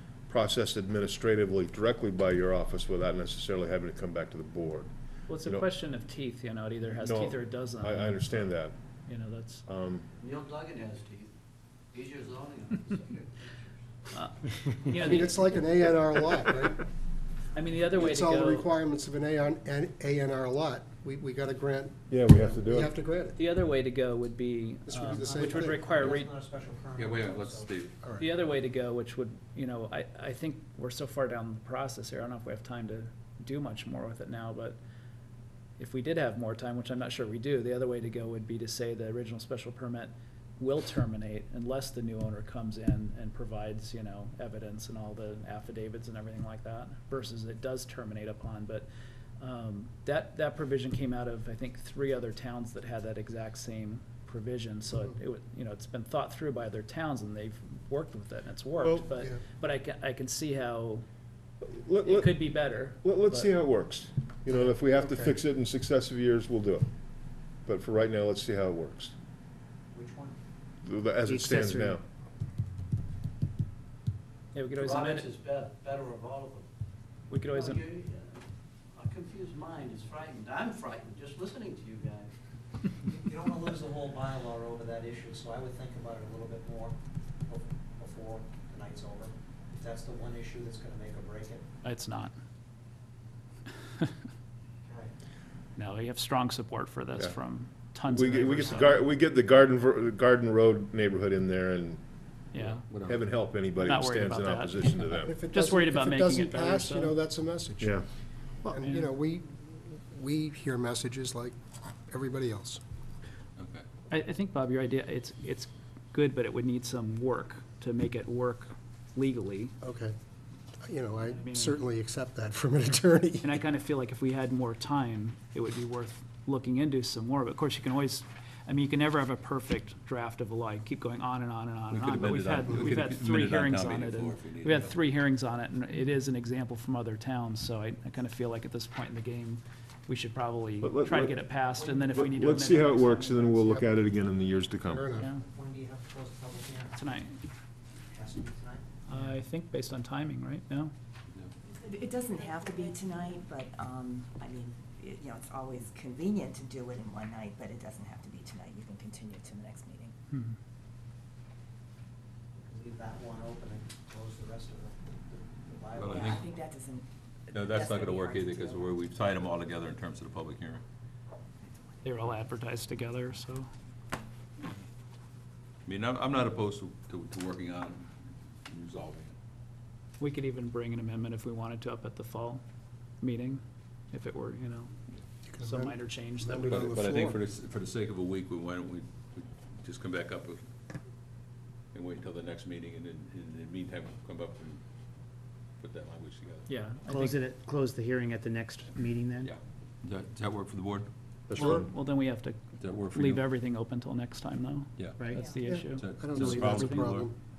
processed administratively directly by your office without necessarily having to come back to the board. Well, it's You a know- question of teeth, you know, it either has No, teeth or it doesn't. I, I understand that. You know, that's, Um, Neil Duggan has teeth. He's your zoning officer. uh, you know, I mean, the, it's like an A and R lot, right? I mean, the other way to It's all the go, requirements of an A on, an A and R lot. We, we gotta grant, yeah, we have to we have to grant it. the other way to go would be, This would be um, the same which would thing. require, re- Yeah, wait a minute, let's, Steve, All right. the other way to go, which would, you know, I, I think we're so far down the process here, I don't know if we have time to do much more with it now, but if we did have more time, which I'm not sure we do, the other way to go would be to say the original special permit will terminate unless the new owner comes in and provides, you know, evidence and all the affidavits and everything like that, versus it does terminate upon, but, um, that, that provision came out of, I think, three other towns that had that exact same provision, so Mm-hmm. it- it, would- you know, it's been thought through by other towns and they've worked with it and it's Well, worked, but, yeah. but I can, I can see how Let, it let, could be better. let- let's but- see how it works. You know, if we have to Okay. fix it in successive years, we'll do it. But for right now, let's see how it works, Which one? th- as it stands Accessory. now. Yeah, we could always amend Roberts it, is bet- better of all of them. we could always, No, am- you- uh, A confused mind is frightened. I'm frightened just listening to you guys. You don't wanna lose the whole bylaw over that issue, so I would think about it a little bit more bef- before the night's over. If that's the one issue that's gonna make or break it. it's not. Right. No, we have strong support for this Yeah. from tons We of get, we neighbors. get the so- gar, we get the Garden, Ver- Garden Road neighborhood in there and Yeah, we're not- heaven help anybody Not that worried stands in about that. opposition to that. If it Just worried doesn't- about making it If it better, doesn't pass, so- you know, that's a message. Yeah. And, you know, we, we hear messages like everybody else. okay. I, I think, Bob, your idea, it's, it's good, but it would need some work to make it work legally. Okay. You know, I mean- certainly accept that from an attorney. And I kind of feel like if we had more time, it would be worth looking into some more. But of course, you can always, I mean, you can never have a perfect draft of a law. You keep going on and on and on We and could on. But amend we've it on- had, we we've could had amend three it on hearings town on meeting it. and floor if we needed We've had to. three hearings on it, and it is an example from other towns. So I, I kind of feel like at this point in the game, we should probably But let- try to let- get it passed, and then if we need to. Let's amend see how it next time, works, and then we'll look Yep. at it again in the years to Fair come. enough. Yeah, When do you have to close the public hearing? tonight. Has to be tonight? I think based on timing, right? No? It doesn't have to be tonight, but, um, I mean, it, you know, it's always convenient to do it in one night, but it doesn't have to be tonight. You can continue to the next meeting. Hmm. Leave that one open and close the rest of the- the, Well, the I bylaw. Yeah, I think- think that doesn't. No, that's not gonna be work hard to either, because do. we're, we've tied them all together in terms of the public hearing. They were all advertised together, so. I mean, I'm, I'm not opposed to, to, to working on it and resolving it. We could even bring an amendment if we wanted to up at the fall meeting, if it were, you know, can some amend- minor change that amend would. it on the But I think for floor. the, s- for the sake of a week, we, why don't we, we just come back up with- and wait until the next meeting, and then, in the meantime, we'll come up and put that language together. Yeah. I Close think- it, at- close the hearing at the next meeting then? Yeah. Does that, does that work for the board? That's Well, right. Well, then we have to Does that work for you? leave everything open till next time, though. Yeah. Right? That's the Yeah. issue. Is that- I don't is that believe that's a for you, Laura? problem,